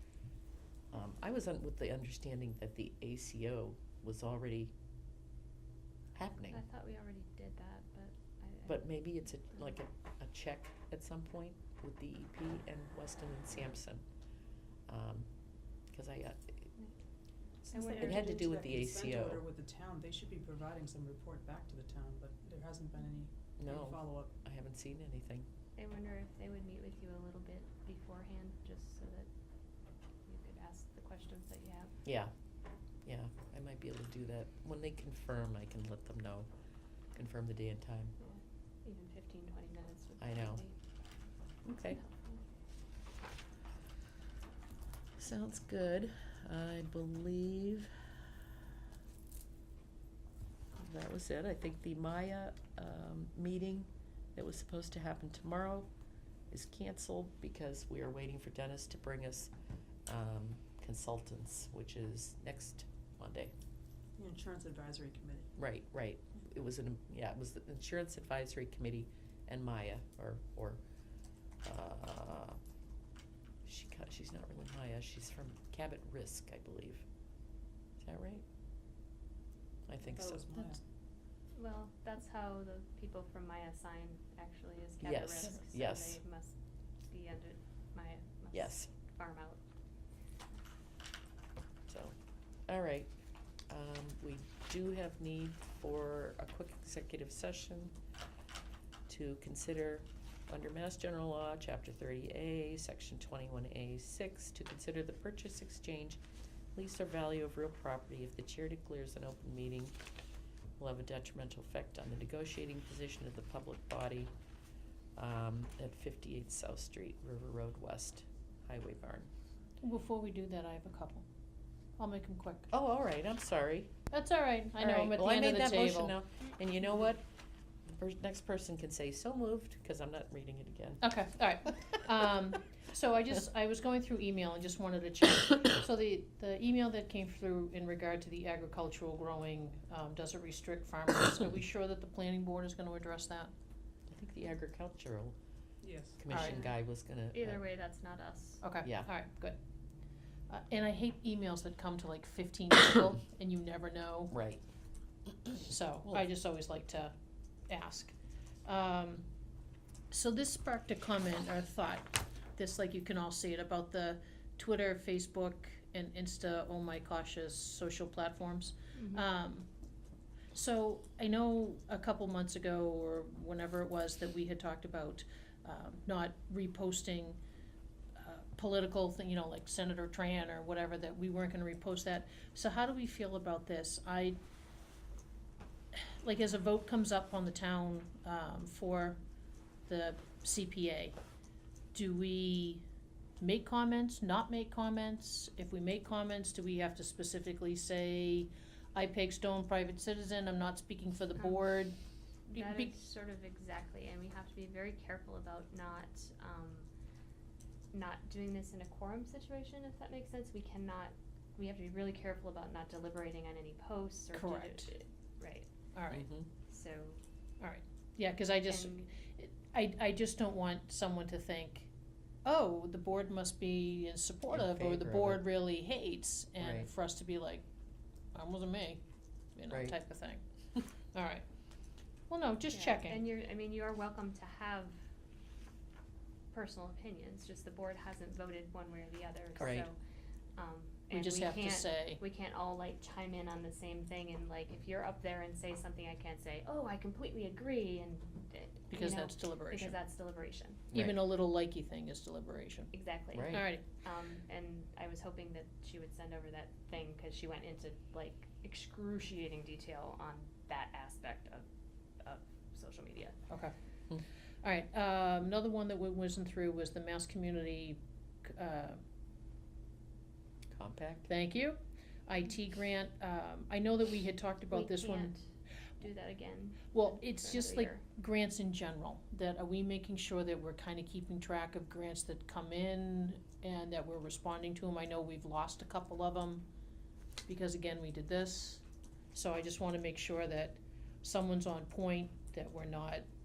Um, I was un- with the understanding that the ACO was already happening, I thought we already did that, but I. I- but maybe it's a, like a, a check at some point with the EP and Weston and Sampson. Um 'cause cause I, uh, Since they wonder- entered It had to into do that with the consent ACO. order with the town, they should be providing some report back to the town, but there hasn't been any, any No. follow-up. I haven't seen anything. I wonder if they would meet with you a little bit beforehand, just so that you could ask the questions that you have. Yeah, yeah, I might be able to do that. When they confirm, I can let them know, confirm the day and time. Even fifteen, twenty minutes would I probably be know. Okay, helpful. sounds good. I believe that was it. I think the Maya, um, meeting that was supposed to happen tomorrow is canceled because we are waiting for Dennis to bring us, um, consultants, which is next Monday. The Insurance Advisory Committee. Right, right. It was an, yeah, it was the Insurance Advisory Committee and Maya, or, or, uh, she, ca- she's not really Maya, she's from Cabot Risk, I believe. Is that right? I think so. thought it was Maya. That's- Well, that's how the people from Maya sign actually is Cabot Yes, Risk, so yes. they must be under, Maya Yes, must farm out. so, all right. Um, we do have need for a quick executive session to consider, under Mass General Law, Chapter thirty A, Section twenty-one A six, to consider the purchase, exchange, lease or value of real property if the chair declares an open meeting will have a detrimental effect on the negotiating position of the public body um, at fifty-eight South Street, River Road West, Highway Barn. Before we do that, I have a couple. I'll make them quick. Oh, all right, I'm sorry. That's all right. I know All I'm right, at the well, I end of made the that motion table. now, and you know what? The pers- next person can say so moved, cause I'm not reading it again. Okay, all right. Um, so I just, I was going through email and just wanted to check. So the, the email that came through in regard to the agricultural growing, um, does it restrict farmers? Are we sure that the planning board is gonna address that? I think the agricultural Yes. commission Alright. guy was gonna. uh, Either way, that's not us. Okay, Yeah. all right, good. Uh, and I hate emails that come to like fifteen people and you never know Right, So Well- I just always like to ask. Um, so this sparked a comment or a thought, this like you can all see it about the Twitter, Facebook, and Insta, oh my cautious social platforms. Mm-hmm. Um, so I know a couple months ago or whenever it was that we had talked about um, not reposting uh, political thing, you know, like Senator Tran or whatever, that we weren't going to repost that. So how do we feel about this? I like as a vote comes up on the town um, for the CPA, do we make comments? Not make comments? If we make comments, do we have to specifically say? I peg stone private citizen, I'm not speaking for the Um, board. Be- That be- is sort of exactly, and we have to be very careful about not, um, not doing this in a quorum situation, if that makes sense. We cannot, we have to be really careful about not deliberating on any posts or. do- do- Correct. Right, All right, mhm, so. yeah, cause I just, and- I, I just don't want someone to think, oh, the board must be supportive, or favor the of board really hates, Right. and for us to be like, that wasn't me, you know, Right. type of thing. All right. Well, no, just yeah, checking. And you're, I mean, you are welcome to have personal opinions, just the board hasn't voted one way or the other, so. Right. Um, We and just we have to can't- say, we can't all like chime in on the same thing and like if you're up there and say something i can't say oh i completely agree and uh, because you know, that's deliberation. because that's deliberation Even a little likey thing is deliberation. exactly Right. All righty, um, and i was hoping that she would send over that thing because she went into like excruciating detail on that aspect of, of social media okay. Hmm. All right, um, another one that we wasn't through was the Mass Community, uh, compact, thank you, IT grant. Um, I know that we had talked about We this one. can't do that again Well, it's for just another like grants in general, that are we making sure that we're kind of keeping track of grants that come in and that we're responding to them? I know we've lost a couple of them because again, we did this. So I just want to make sure that someone's on point, that we're not,